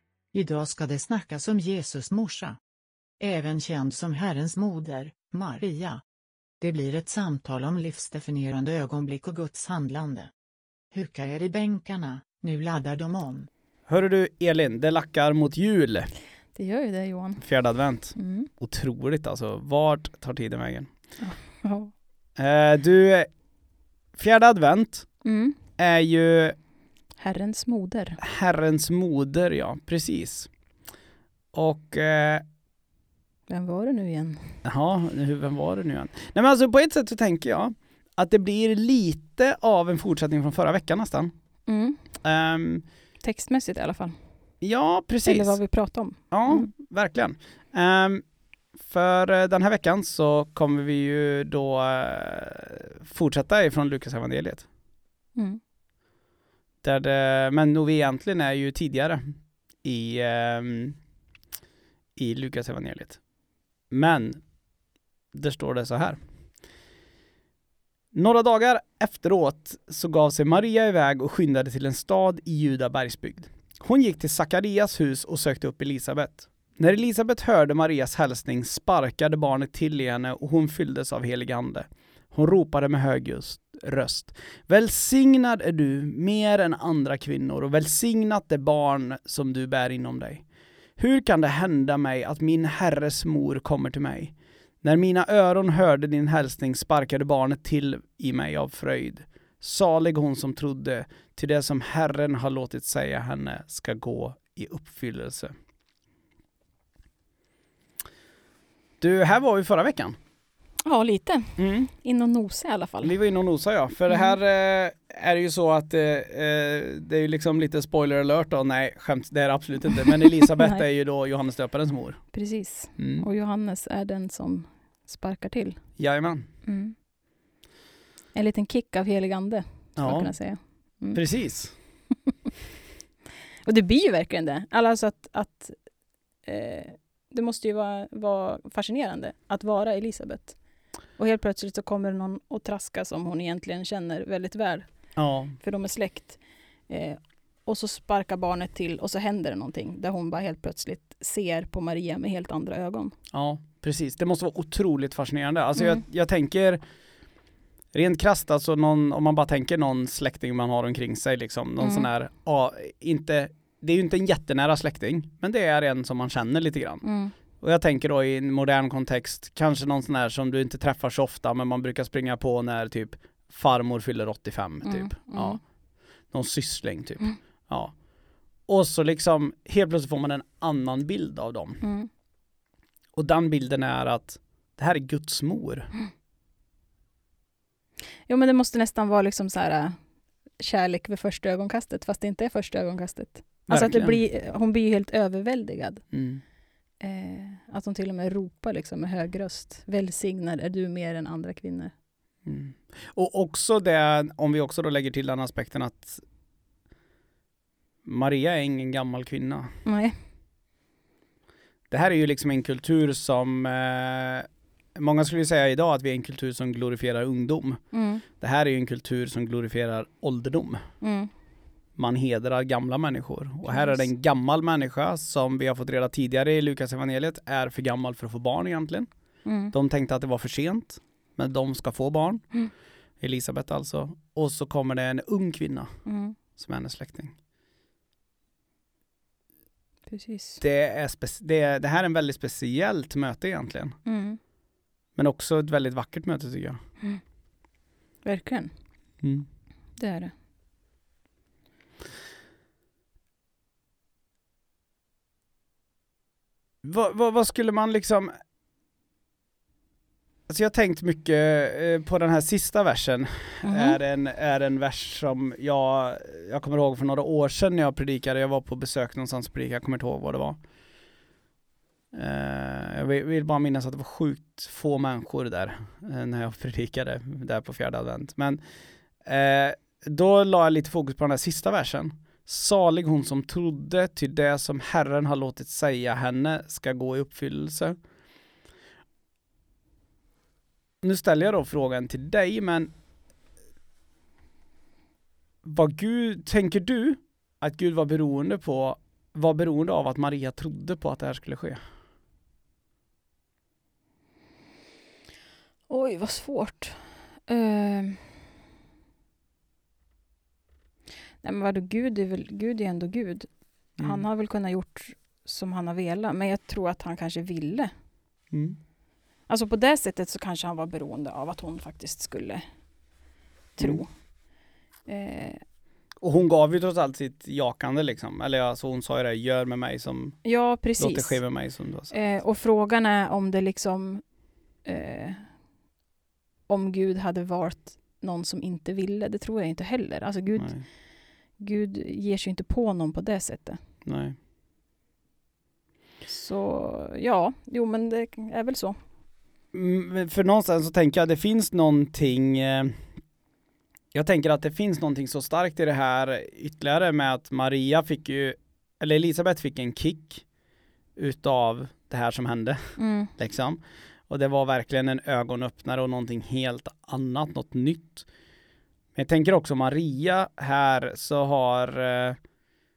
Idag ska det snackas om Jesus morsa. Även känd som Herrens moder, Maria. Det blir ett samtal om livsdefinierande ögonblick och Guds handlande. Huka er i bänkarna, nu laddar de om. Hörru du Elin, det lackar mot jul, Det gör ju det Johan. fjärde advent. Mm. Otroligt alltså, vart tar tiden vägen? Ja. Eh, du, fjärde advent Mm. är ju Herrens moder. Herrens moder, ja, precis. Och, eh, Vem var det nu igen? ja, hur- vem var det nu igen? Nej men alltså på ett sätt så tänker jag att det blir lite av en fortsättning från förra veckan nästan. Mm. Ehm, Textmässigt i alla fall. ja, precis. Eller vad vi pratar om. Ja, Mm. verkligen. Ehm, för eh, den här veckan så kommer vi ju då eh, fortsätta ifrån Lukas evangeliet. Mm. Där det, men nog vi egentligen är ju tidigare i, ehm, i Lukas evangeliet. Men där står det så här. Några dagar efteråt så gav sig Maria iväg och skyndade till en stad i Juda bergsbygd. Hon gick till Sakarias hus och sökte upp Elisabet. När Elisabet hörde Marias hälsning sparkade barnet till i henne och hon fylldes av helig ande. Hon ropade med hög just- röst. Välsignad är du mer än andra kvinnor och välsignat det barn som du bär inom dig. Hur kan det hända mig att min herres mor kommer till mig? När mina öron hörde din hälsning sparkade barnet till i mig av fröjd. Salig hon som trodde, till det som Herren har låtit säga henne ska gå i uppfyllelse. Du, här var vi förra veckan. Ja, lite. In och nosa i alla fall. Vi var inne och nosade ja, för det Mm. här eh, är det ju så att eh, eh, det är ju liksom lite spoiler alert då, nej skämt, det är det absolut inte, men Elisabeth Nej. är ju då Johannes döparens mor. Precis. Mm. Och Johannes är den som sparkar till. Jajamän. Mm. En liten kick av helig ande, skulle man Ja, kunna säga. Mm. precis. Och det blir ju verkligen det. Alltså att, att eh, det måste ju vara, vara fascinerande att vara Elisabet. Och helt plötsligt så kommer någon och traska som hon egentligen känner väldigt väl, Ja, för de är släkt. Eh, och så sparkar barnet till och så händer det någonting där hon bara helt plötsligt ser på Maria med helt andra ögon. ja, precis. Det måste vara otroligt fascinerande. Alltså Mm. jag, jag tänker rent krasst, alltså någon, om man bara tänker någon släkting man har omkring sig liksom, någon Mm. sån här, ja, inte, det är ju inte en jättenära släkting, men det är en som man känner lite grann. Och jag tänker då i en modern kontext, kanske någon sån här som du inte träffar så ofta, men man brukar springa på när typ farmor fyller 85 typ. Mm, Ja. mm. Någon syssling typ. Mm. Ja. Och så liksom, helt plötsligt får man en annan bild av dem. Mm. Och den bilden är att det här är Guds mor. Jo men det måste nästan vara liksom så här eh, kärlek vid första ögonkastet fast det inte är första ögonkastet. Alltså att det Verkligen. blir, hon blir ju helt överväldigad. Mm. Eh, att de till och med ropar liksom med hög röst. Välsignad är du mer än andra kvinnor. Mm. Och också det, om vi också då lägger till den aspekten att Maria är ingen gammal kvinna. Nej. Det här är ju liksom en kultur som eh, Många skulle ju säga idag att vi är en kultur som glorifierar ungdom. Mm. Det här är ju en kultur som glorifierar ålderdom. Mm. Man hedrar gamla människor. Och här är det Precis. en gammal människa som vi har fått reda tidigare i Lukas evangeliet är för gammal för att få barn egentligen. Mm. De tänkte att det var för sent, men de ska få barn. Mm. Elisabet alltså. Och så kommer det en ung kvinna Mm. som är hennes släkting. Precis. Det, är spec- det, är- det här är en väldigt speciellt möte egentligen. Mm. Men också ett väldigt vackert möte tycker jag. Verkligen, Mm. det är det. Vad, vad, vad skulle man liksom... Alltså jag har tänkt mycket eh, på den här sista versen, Mhm. är, en, är en vers som jag, jag kommer ihåg för några år sedan när jag predikade, jag var på besök någonstans och predikade, jag kommer inte ihåg vad det var. Eh, jag vill, vill bara minnas att det var sjukt få människor där eh, när jag predikade där på fjärde advent. Men eh, då la jag lite fokus på den här sista versen. Salig hon som trodde, till det som Herren har låtit säga henne ska gå i uppfyllelse. Nu ställer jag då frågan till dig, men vad Gud, tänker du att Gud var beroende på, var beroende av att Maria trodde på att det här skulle ske? Oj, vad svårt. Ehm. Nej, men vadå, Gud är väl, Gud är ändå Gud. Mm. Han har väl kunnat gjort som han har velat, men jag tror att han kanske ville. Mm. Alltså på det sättet så kanske han var beroende av att hon faktiskt skulle tro. Mm. Eh, Och hon gav ju trots allt sitt jakande liksom. Eller alltså hon sa ju det, gör med mig som, ja, låt det precis. ske med mig som du har sagt. Eh, och frågan är om det liksom... Eh, om Gud hade varit någon som inte ville, det tror jag inte heller. Alltså Gud, Nej. Gud ger sig inte på någon på det sättet. Nej. Så ja, jo men det är väl så. Mm, men för någonstans så tänker jag det finns någonting eh, Jag tänker att det finns någonting så starkt i det här ytterligare med att Maria fick ju Eller Elisabeth fick en kick Utav det här som hände Mm, liksom Och det var verkligen en ögonöppnare och någonting helt annat, något nytt Men jag tänker också Maria här så har eh,